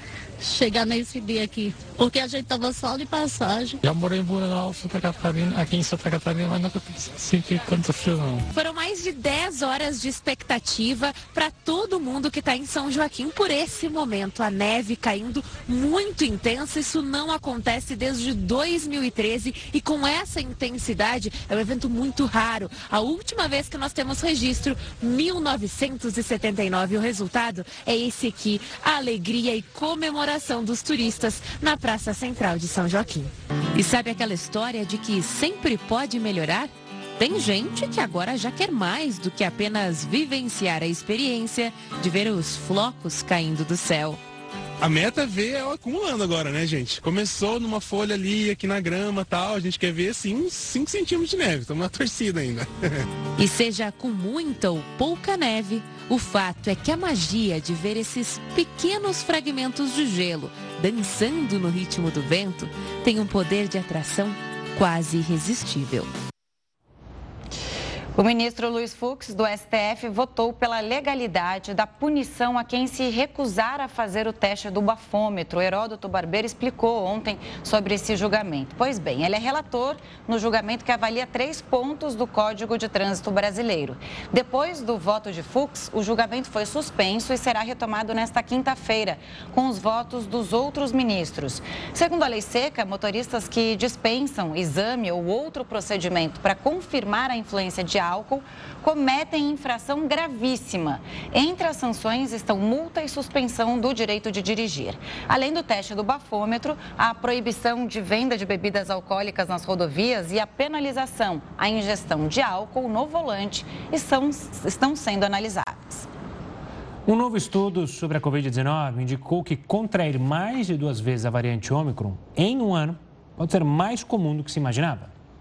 Chegar nesse dia aqui, porque a gente estava só de passagem. Já morei em Blumenau, Santa Catarina, aqui em Santa Catarina, mas nunca senti tanto frio não. Foram mais de 10 horas de expectativa para todo mundo que está em São Joaquim por esse momento. A neve caindo muito intensa, isso não acontece desde 2013 e com essa intensidade é um evento muito raro. A última vez que nós temos registro, 1979. O resultado é esse aqui, a alegria e comemoração comemoração dos turistas na Praça Central de São Joaquim. E sabe aquela história de que sempre pode melhorar? Tem gente que agora já quer mais do que apenas vivenciar a experiência de ver os flocos caindo do céu. a meta é ver ela acumulando agora, né, gente? Começou numa folha ali, aqui na grama tal. A gente quer ver, assim, uns 5 centímetros de neve. Estamos na torcida ainda. e seja com muita ou pouca neve, o fato é que a magia de ver esses pequenos fragmentos de gelo dançando no ritmo do vento tem um poder de atração quase irresistível. O ministro Luiz Fux, do STF, votou pela legalidade da punição a quem se recusar a fazer o teste do bafômetro. Heródoto Barbeiro explicou ontem sobre esse julgamento. Pois bem, ele é relator no julgamento que avalia três pontos do Código de Trânsito Brasileiro. Depois do voto de Fux, o julgamento foi suspenso e será retomado nesta quinta-feira, com os votos dos outros ministros. Segundo a lei seca, motoristas que dispensam exame ou outro procedimento para confirmar a influência de álcool cometem infração gravíssima. Entre as sanções estão multa e suspensão do direito de dirigir. Além do teste do bafômetro, a proibição de venda de bebidas alcoólicas nas rodovias e a penalização à ingestão de álcool no volante estão, estão sendo analisadas. Um novo estudo sobre a Covid-19 indicou que contrair mais de duas vezes a variante Ômicron em um ano pode ser mais comum do que se imaginava.